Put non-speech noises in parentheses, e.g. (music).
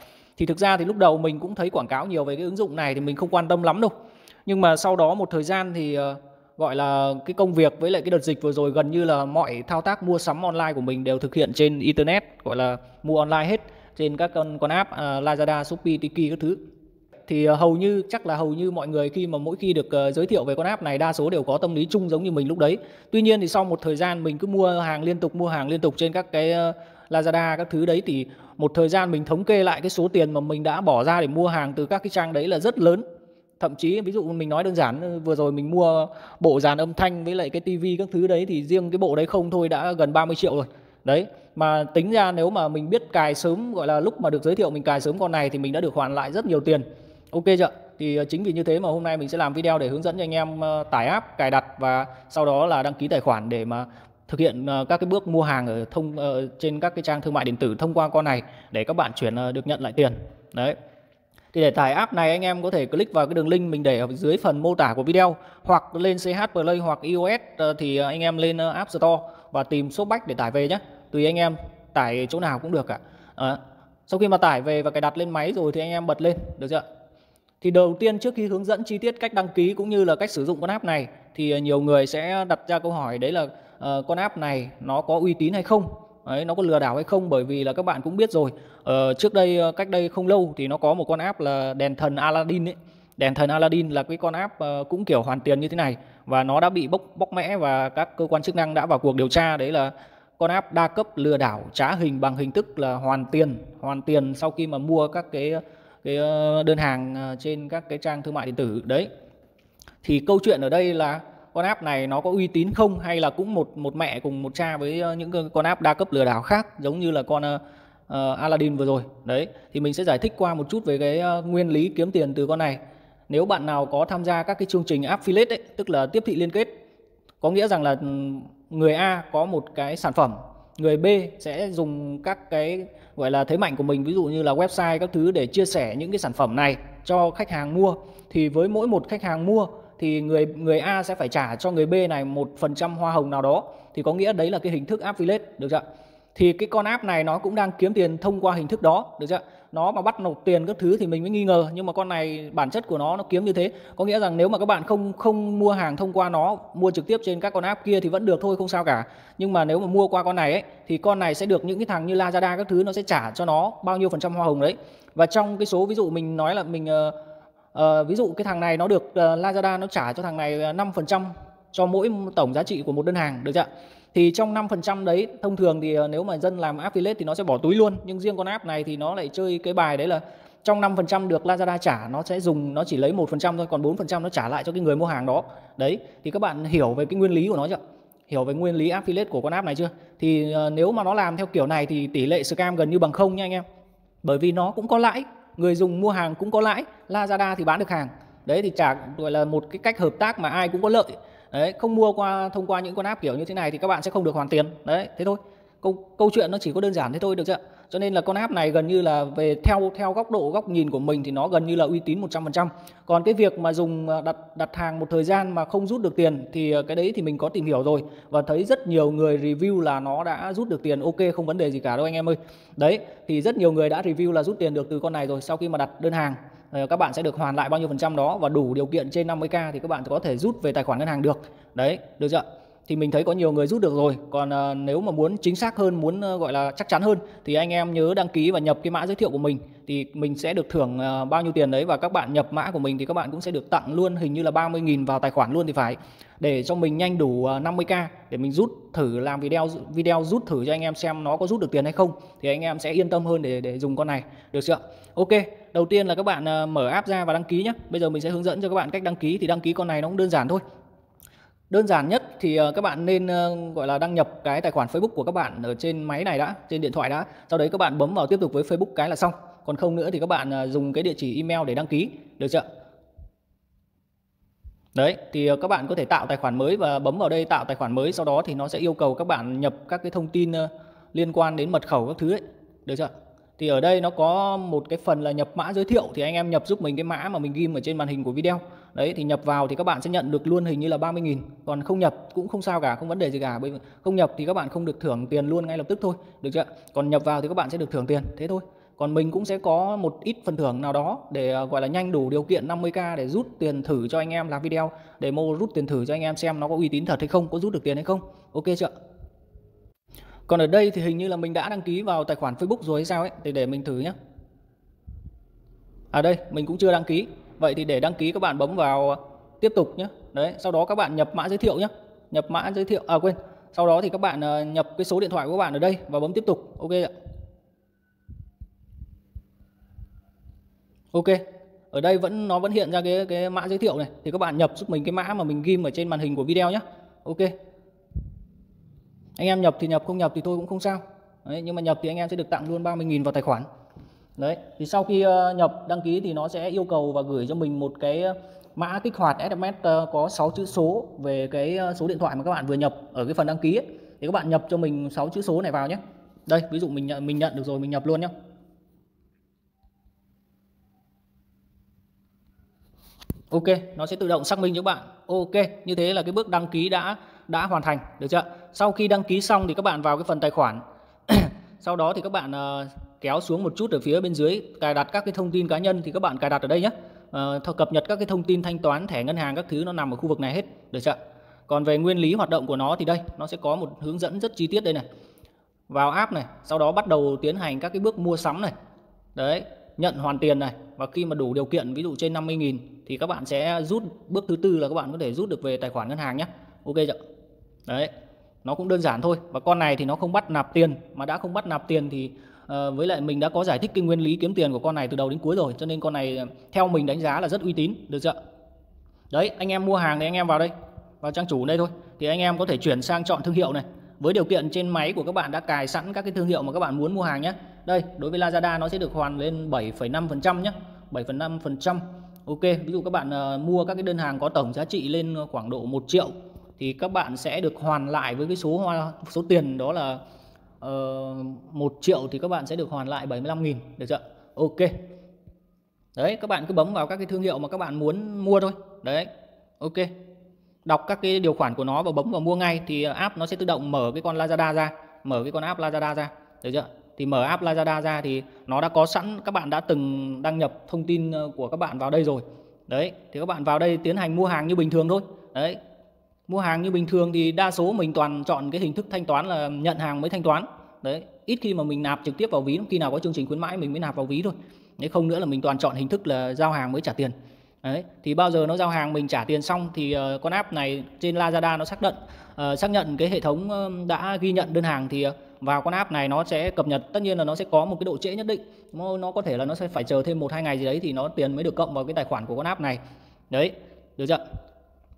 Thì thực ra thì lúc đầu mình cũng thấy quảng cáo nhiều về cái ứng dụng này thì mình không quan tâm lắm đâu. Nhưng mà sau đó một thời gian thì gọi là cái công việc với lại cái đợt dịch vừa rồi gần như là mọi thao tác mua sắm online của mình đều thực hiện trên internet gọi là mua online hết trên các con con app uh, Lazada, Shopee, Tiki các thứ thì ờ, hầu như chắc là hầu như mọi người khi mà mỗi khi được ờ, giới thiệu về con app này đa số đều có tâm lý chung giống như mình lúc đấy. Tuy nhiên thì sau một thời gian mình cứ mua hàng liên tục mua hàng liên tục trên các cái ờ, Lazada các thứ đấy thì một thời gian mình thống kê lại cái số tiền mà mình đã bỏ ra để mua hàng từ các cái trang đấy là rất lớn. Thậm chí ví dụ mình nói đơn giản vừa rồi mình mua bộ dàn âm thanh với lại cái tivi các thứ đấy thì riêng cái bộ đấy không thôi đã gần 30 triệu rồi. Đấy, mà tính ra nếu mà mình biết cài sớm gọi là lúc mà được giới thiệu mình cài sớm con này thì mình đã được hoàn lại rất nhiều tiền Ok chưa? Thì ờ, chính vì như thế mà hôm nay mình sẽ làm video để hướng dẫn cho anh em ờ, tải app, cài đặt và sau đó là đăng ký tài khoản để mà thực hiện ờ, các cái bước mua hàng ở thông ở trên các cái trang thương mại điện tử thông qua con này để các bạn chuyển được nhận lại tiền. Đấy. Thì để tải app này anh em có thể click vào cái đường link mình để ở dưới phần mô tả của video hoặc lên CH Play hoặc iOS thì anh em lên App Store và tìm Shopback để tải về nhé. Tùy anh em tải chỗ nào cũng được cả. À, sau khi mà tải về và cài đặt lên máy rồi thì anh em bật lên, được chưa? Thì đầu tiên trước khi hướng dẫn chi tiết cách đăng ký cũng như là cách sử dụng con app này thì ờ, nhiều người sẽ đặt ra câu hỏi đấy là uh, con app này nó có uy tín hay không? Đấy, nó có lừa đảo hay không bởi vì là các bạn cũng biết rồi uh, trước đây cách đây không lâu thì nó có một con app là đèn thần Aladdin ấy đèn thần Aladdin là cái con app uh, cũng kiểu hoàn tiền như thế này và nó đã bị bóc bóc mẽ và các cơ quan chức năng đã vào cuộc điều tra đấy là con app đa cấp lừa đảo trá hình bằng hình thức là hoàn tiền hoàn tiền sau khi mà mua các cái cái ờ, đơn hàng ờ, trên các cái trang thương mại điện tử. Đấy. Thì câu chuyện ở đây là con app này nó có uy tín không hay là cũng một một mẹ cùng một cha với ờ, những con app đa cấp lừa đảo khác giống như là con uh, Aladdin vừa rồi? Đấy. Thì mình sẽ giải thích qua một chút về cái uh, nguyên lý kiếm tiền từ con này. Nếu bạn nào có tham gia các cái chương trình affiliate ấy, tức là tiếp thị liên kết có nghĩa rằng là ừ, người A có một cái sản phẩm người B sẽ dùng các cái, gọi là, thế mạnh của mình, ví dụ như là website các thứ để chia sẻ những cái sản phẩm này cho khách hàng mua. Thì với mỗi một khách hàng mua thì người người A sẽ phải trả cho người B này một phần trăm hoa hồng nào đó. Thì có nghĩa đấy là cái hình thức affiliate, được chưa thì cái con app này nó cũng đang kiếm tiền thông qua hình thức đó, được chưa nó mà bắt nộp tiền các thứ thì mình mới nghi ngờ. Nhưng mà con này bản chất của nó nó kiếm như thế. Có nghĩa rằng nếu mà các bạn không không mua hàng thông qua nó mua trực tiếp trên các con app kia thì vẫn được thôi không sao cả. Nhưng mà nếu mà mua qua con này ấy thì con này sẽ được những cái thằng như Lazada các thứ nó sẽ trả cho nó bao nhiêu phần trăm hoa hồng đấy. Và trong cái số ví dụ mình nói là mình uh, uh, ví dụ cái thằng này nó được uh, Lazada nó trả cho thằng này 5% cho mỗi tổng giá trị của một đơn hàng được chưa thì trong 5% đấy, thông thường thì ờ, nếu mà dân làm affiliate thì nó sẽ bỏ túi luôn. Nhưng riêng con app này thì nó lại chơi cái bài đấy là trong 5% được Lazada trả, nó sẽ dùng, nó chỉ lấy 1% thôi, còn 4% nó trả lại cho cái người mua hàng đó. Đấy, thì các bạn hiểu về cái nguyên lý của nó chưa? Hiểu về nguyên lý affiliate của con app này chưa? Thì ờ, nếu mà nó làm theo kiểu này thì tỷ lệ scam gần như bằng không nha anh em. Bởi vì nó cũng có lãi, người dùng mua hàng cũng có lãi, Lazada thì bán được hàng. Đấy thì trả, gọi là một cái cách hợp tác mà ai cũng có lợi đấy, không mua qua, thông qua những con app kiểu như thế này thì các bạn sẽ không được hoàn tiền. Đấy, thế thôi. Câu câu chuyện nó chỉ có đơn giản thế thôi được chưa cho nên là con app này gần như là về theo theo góc độ, góc nhìn của mình thì nó gần như là uy tín 100% còn cái việc mà dùng à, đặt đặt hàng một thời gian mà không rút được tiền thì à, cái đấy thì mình có tìm hiểu rồi. Và thấy rất nhiều người review là nó đã rút được tiền. Ok, không vấn đề gì cả đâu anh em ơi. Đấy, thì rất nhiều người đã review là rút tiền được từ con này rồi sau khi mà đặt đơn hàng. Ờ, các bạn sẽ được hoàn lại bao nhiêu phần trăm đó và đủ điều kiện trên 50k thì các bạn có thể rút về tài khoản ngân hàng được. Đấy, được chưa thì mình thấy có nhiều người rút được rồi. Còn uh, nếu mà muốn chính xác hơn muốn uh, gọi là chắc chắn hơn thì anh em nhớ đăng ký và nhập cái mã giới thiệu của mình. Thì mình sẽ được thưởng uh, bao nhiêu tiền đấy và các bạn nhập mã của mình thì các bạn cũng sẽ được tặng luôn hình như là 30.000 vào tài khoản luôn thì phải. Để cho mình nhanh đủ uh, 50k để mình rút thử làm video video rút thử cho anh em xem nó có rút được tiền hay không thì anh em sẽ yên tâm hơn để để dùng con này. Được chưa ok đầu tiên là các bạn uh, mở app ra và đăng ký nhé bây giờ mình sẽ hướng dẫn cho các bạn cách đăng ký thì đăng ký con này nó cũng đơn giản thôi đơn giản nhất thì ờ, các bạn nên ờ, gọi là, đăng nhập cái tài khoản Facebook của các bạn ở trên máy này đã, trên điện thoại đã. Sau đấy các bạn bấm vào tiếp tục với Facebook cái là xong. Còn không nữa thì các bạn ờ, dùng cái địa chỉ email để đăng ký. Được chưa? Đấy, thì các bạn có thể tạo tài khoản mới và bấm vào đây tạo tài khoản mới. Sau đó thì nó sẽ yêu cầu các bạn nhập các cái thông tin liên quan đến mật khẩu các thứ ấy. Được chưa? Thì ở đây nó có một cái phần là nhập mã giới thiệu. Thì anh em nhập giúp mình cái mã mà mình ghim ở trên màn hình của video. Đấy, thì nhập vào thì các bạn sẽ nhận được luôn hình như là 30.000 còn không nhập cũng không sao cả, không vấn đề gì cả. Bởi không nhập thì các bạn không được thưởng tiền luôn ngay lập tức thôi. Được chưa? Còn nhập vào thì các bạn sẽ được thưởng tiền. Thế thôi. Còn mình cũng sẽ có một ít phần thưởng nào đó để à, gọi là nhanh đủ điều kiện 50k để rút tiền thử cho anh em làm video. Demo rút tiền thử cho anh em xem nó có uy tín thật hay không, có rút được tiền hay không. Ok chưa còn ở đây thì hình như là mình đã đăng ký vào tài khoản Facebook rồi hay sao ấy. Thì để mình thử nhé à đây, mình cũng chưa đăng ký. Vậy thì để đăng ký các bạn bấm vào à, tiếp tục nhé đấy, sau đó các bạn nhập mã giới thiệu nhé nhập mã giới thiệu à quên. Sau đó thì các bạn à, nhập cái số điện thoại của các bạn ở đây và bấm tiếp tục. Ok ạ. Ok. Ở đây vẫn, nó vẫn hiện ra cái cái mã giới thiệu này. Thì các bạn nhập giúp mình cái mã mà mình ghim ở trên màn hình của video nhé ok anh em nhập thì nhập không nhập thì tôi cũng không sao đấy, nhưng mà nhập thì anh em sẽ được tặng luôn 30.000 vào tài khoản đấy thì sau khi ờ, nhập đăng ký thì nó sẽ yêu cầu và gửi cho mình một cái ờ, mã kích hoạt SMS ờ, có 6 chữ số về cái số điện thoại mà các bạn vừa nhập ở cái phần đăng ký ấy. thì các bạn nhập cho mình 6 chữ số này vào nhé đây ví dụ mình nhận mình nhận được rồi mình nhập luôn nhé Ok, nó sẽ tự động xác minh cho bạn. Ok, như thế là cái bước đăng ký đã đã hoàn thành, được chưa? Sau khi đăng ký xong thì các bạn vào cái phần tài khoản. (clears throat) Sau đó thì các bạn uh, kéo xuống một chút ở phía bên dưới, cài đặt các cái thông tin cá nhân thì các bạn cài đặt ở đây nhé. Uh, ờ, cập nhật các cái thông tin thanh toán, thẻ ngân hàng các thứ nó nằm ở khu vực này hết, được chưa? Còn về nguyên lý hoạt động của nó thì đây, nó sẽ có một hướng dẫn rất chi tiết đây này. Vào app này, sau đó bắt đầu tiến hành các cái bước mua sắm này. Đấy, nhận hoàn tiền này và khi mà đủ điều kiện ví dụ trên 50.000 thì các bạn sẽ rút bước thứ tư là các bạn có thể rút được về tài khoản ngân hàng nhé ok chưa đấy nó cũng đơn giản thôi. Và con này thì nó không bắt nạp tiền. Mà đã không bắt nạp tiền thì uh, với lại mình đã có giải thích cái nguyên lý kiếm tiền của con này từ đầu đến cuối rồi. Cho nên con này ờ, theo mình đánh giá là rất uy tín. Được chưa đấy anh em mua hàng thì anh em vào đây. Vào trang chủ đây thôi. Thì anh em có thể chuyển sang chọn thương hiệu này. Với điều kiện trên máy của các bạn đã cài sẵn các cái thương hiệu mà các bạn muốn mua hàng nhé đây đối với Lazada nó sẽ được hoàn lên 7,5% nhé 7,5% Ok ví dụ các bạn uh, mua các cái đơn hàng có tổng giá trị lên khoảng độ 1 triệu thì các bạn sẽ được hoàn lại với cái số hoa số tiền đó là ờ, uh, 1 triệu thì các bạn sẽ được hoàn lại 75.000 được chưa? Ok. Đấy các bạn cứ bấm vào các cái thương hiệu mà các bạn muốn mua thôi. Đấy. Ok. Đọc các cái điều khoản của nó và bấm vào mua ngay thì ờ, app nó sẽ tự động mở cái con Lazada ra. Mở cái con app Lazada ra. Được chưa? Thì mở app Lazada ra thì nó đã có sẵn các bạn đã từng đăng nhập thông tin ờ, của các bạn vào đây rồi. Đấy. Thì các bạn vào đây tiến hành mua hàng như bình thường thôi. Đấy mua hàng như bình thường thì đa số mình toàn chọn cái hình thức thanh toán là nhận hàng mới thanh toán. Đấy ít khi mà mình nạp trực tiếp vào ví khi nào có chương trình khuyến mãi mình mới nạp vào ví thôi. Nếu không nữa là mình toàn chọn hình thức là giao hàng mới trả tiền. Đấy thì bao giờ nó giao hàng mình trả tiền xong thì uh, con app này trên Lazada nó xác nhận uh, xác nhận cái hệ thống uh, đã ghi nhận đơn hàng thì uh, vào con app này nó sẽ cập nhật. Tất nhiên là nó sẽ có một cái độ trễ nhất định. Nó, nó có thể là nó sẽ phải chờ thêm một hai ngày gì đấy thì nó tiền mới được cộng vào cái tài khoản của con app này. Đấy được chưa?